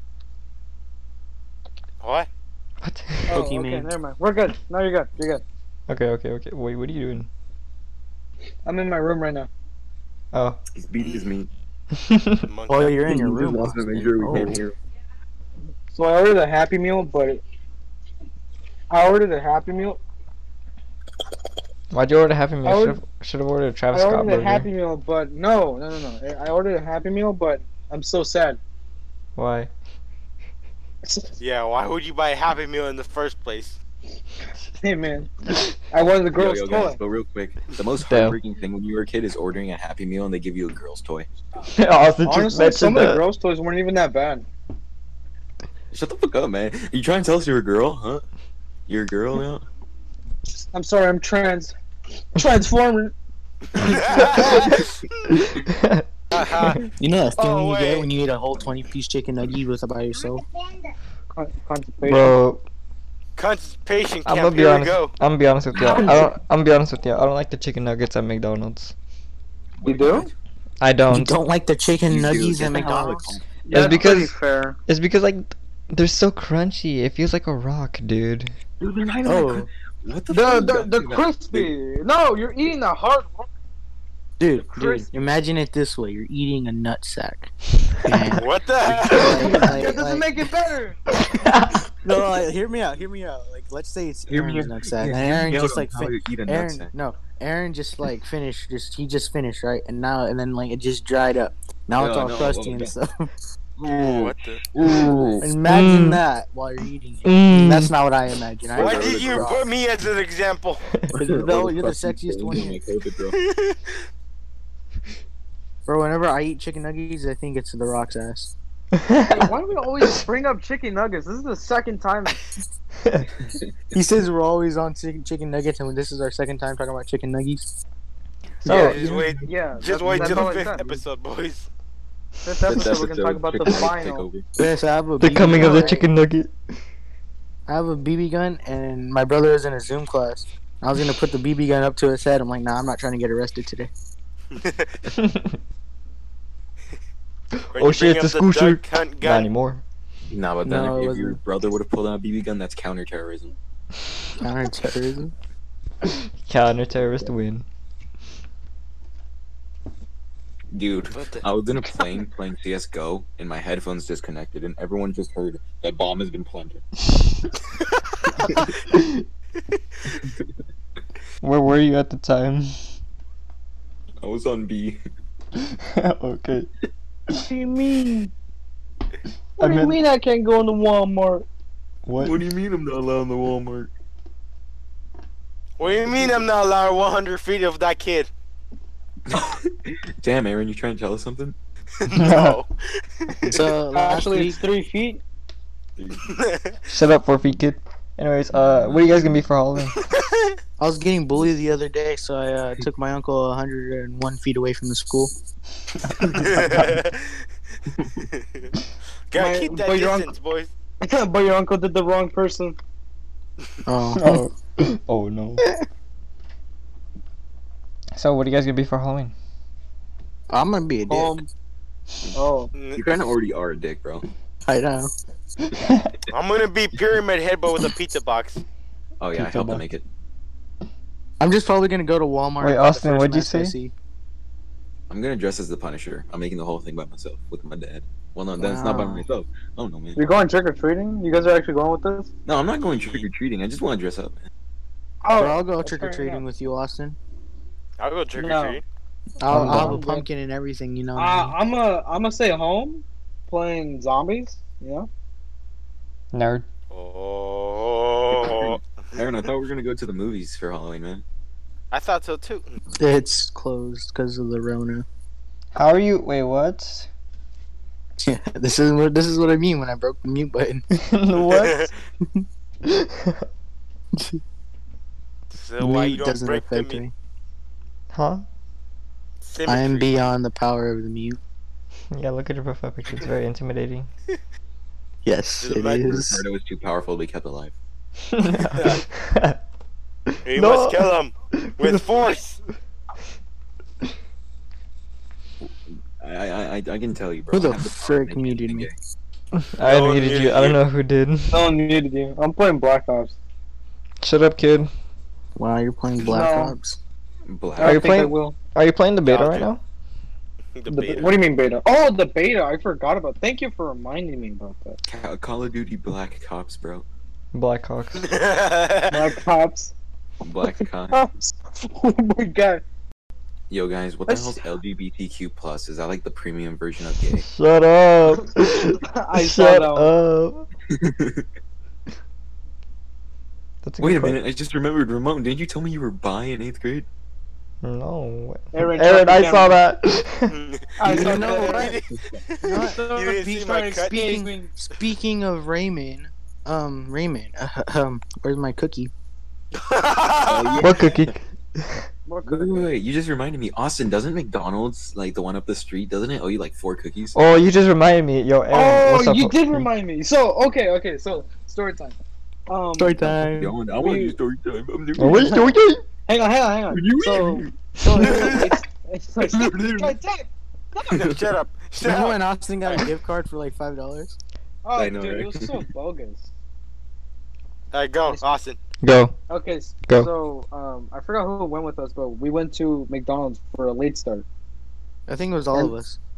What? What? Oh, okay, Pokemon. never mind. We're good. No, you're good. You're good. okay, okay, okay. Wait, what are you doing? I'm in my room right now. Oh. He's beat as me. Oh, Monk. Well, Oh, you're in your He just room. wants to make Austin. sure we Oh. can't hear him. So I ordered a Happy Meal, but it... I ordered a Happy Meal. Why'd you order a Happy I Meal? would- Should have should have ordered a Travis I Scott ordered a burger. Happy Meal, but no, no, no, no. I I ordered a Happy Meal, but I'm so sad. Why? Yeah, why would you buy a Happy Meal in the first place? hey man, I wanted a Yo, girl's yo, guys, toy. but real quick, the most Damn. heartbreaking thing when you were a kid is ordering a Happy Meal and they give you a girl's toy. Austin just Honestly, mentioned some of the that. girls' toys weren't even that bad. Shut the fuck up, man. You trying to tell us you're a girl, huh? You're a girl now? I'm sorry, I'm trans. Transformer. You know that thing Oh, you get wait. when you eat a whole 20 piece chicken nugget with by yourself? Con- contemplation. Bro, Constipation I'm camp. gonna be Here we honest. go. I'm gonna be honest with you. I don't. I'm gonna be honest with you. I don't like the chicken nuggets at McDonald's. You do? I Um, don't. You don't like the chicken You do. nuggets Get at the hell out of McDonald's? the That's because- pretty fair. It's because like they're so crunchy. It feels like a rock, dude. com- Dude, they're not even Oh. cr- What the The fuck? the, the crispy. No, you're eating a hard. rock. Dude, dude, Chris- imagine it this way: you're eating a nut sack. What the hell? That doesn't make it better. no, like, hear me out. Hear me out. Like, let's say it's Hear me Aaron's out. nut sack. Yeah, and hear Aaron me out just on like how fin- you eat a nut Aaron. sack. No, Aaron just like finished. Just he just finished right, and now and then like it just dried up. Now it's No, all no, crusty oh, and that- stuff. what the? imagine Mm. that while you're eating it. Mm. That's not what I imagine. I Why Why did would you it put me as an example? No, you're the sexiest one here. Bro, whenever I eat chicken nuggets, I think it's the rock's ass. Why do we always bring up chicken nuggets? This is the second time. He says we're always on chicken, chicken nuggets, and this is our second time talking about chicken nuggets. Yeah, Oh, just wait. Yeah. Just that's- wait that's till the all I fifth said. episode, boys. Fifth episode, we're gonna talk about the final. Yes, I have a the BB coming of the gun. chicken nugget. I have a BB gun, and my brother is in a Zoom class. I was gonna put the BB gun up to his head. I'm like, nah, I'm not trying to get arrested today. When Oh you shit, bring it's a up the school shoot. duck hunt Not gun. anymore. Nah, but then No, it if your wasn't. brother would have pulled out a BB gun, that's counterterrorism. Counterterrorism. Counter terrorist win. Dude, What the- I was in a plane playing CSGO, and my headphones disconnected, and everyone just heard that bomb has been planted. Where were you at the time? I was on B. okay. What do you mean? I meant- I can't go into Walmart? What? do you mean I'm not allowed in the Walmart? What do you mean I'm not allowed 100 feet of that kid? Damn, Aaron, you trying to tell us something? no. So last Actually, week, it's three feet. Shut up, four feet kid. Anyways, uh, what are you guys gonna be for Halloween? I was getting bullied the other day, so I uh, took my uncle 101 feet away from the school. Gotta My- keep that but your uncle- distance, boys. but your uncle did the wrong person. Oh, oh. oh no. So, what are you guys gonna be for Halloween? I'm gonna be a dick. Um. Oh. You kind of already are a dick, bro. I know. I'm gonna be pyramid head, but with a pizza box. Oh yeah, I Pizza helped box. him make it. I'm just probably gonna go to Walmart. Wait, the Austin, first what'd you mask I say? see. I'm gonna dress as the Punisher. I'm making the whole thing by myself with my dad. Well, no, that's not by Wow. myself. Oh no, man. You're going trick or treating? You guys are actually going with this? No, I'm not going trick or treating. I just want to dress up, man. Oh, Bro, I'll go that's fair trick or treating enough. with you, Austin. I'll go trick or No. treat. I'll, I'm I'll have a down. pumpkin and everything, you know. what I Uh, mean? I'm a I'm gonna stay home, playing zombies. You know. Nerd. Oh. Aaron, I thought we were gonna go to the movies for Halloween, man. I thought so too. It's closed because of the Rona. How are you? Wait, what? Yeah, this is what this is what I mean when I broke the mute button. what? so why you Mute don't break the me. huh? symmetry? I am beyond the power of the mute. Yeah, look at your profile picture. It's very intimidating. Yes, Does it it matter? is. Ricardo was too powerful to be kept alive. We No. must kill him with force. I, I, I, I can tell you, bro. Who the I have power frick to make muted anything me? gay. I No, muted you- you. I don't you- know who did. No one needed you. I'm playing Black Ops. Shut up, kid. Wow, you're playing Black No. Ops. Black. I Are you don't think I playing- will. Are you playing the beta I'll right do- now? The The be- beta. what do you mean beta? Oh, the beta. I forgot about. Thank you for reminding me about that. Ca- Call of Duty Black Cops, bro. Blackhawks. Black Ops. Black Cops. Ops. oh my god. Yo, guys, what the Let's- hell's LGBTQ plus? Is that like the premium version of gay? Shut up. I saw Shut that one. up. That's a Wait a good que- minute, I just remembered, Ramon. Didn't you tell me you were bi in eighth grade? No. Aaron, Aaron, shut I the saw camera. that. I saw You know that. what? You didn't see my cut? speaking, speaking of Raymond, um, Raymond, um, where's my cookie? what cookie? What Wait, could- wait, wait, you just reminded me. Austin, doesn't McDonald's, like the one up the street, doesn't it owe you like four cookies? Oh, you just reminded me. Yo, Aaron. what's Oh, up, you bro? did remind me. So okay, okay. So story time. Um, time. Yo, I want we- to story time. I'm doing Oh, wait, wait, wait. hang on, hang on, hang on. You- So, so it's, it's, it's, it's my time. Shut up. Shut Remember up. when Austin got a gift card for like five dollars? Oh, I know, dude, right? it was so bogus. Alright, go, Austin. Go. Okay, s- Go. so um, I forgot who went with us, but we went to McDonald's for a late start. I think it was all of us.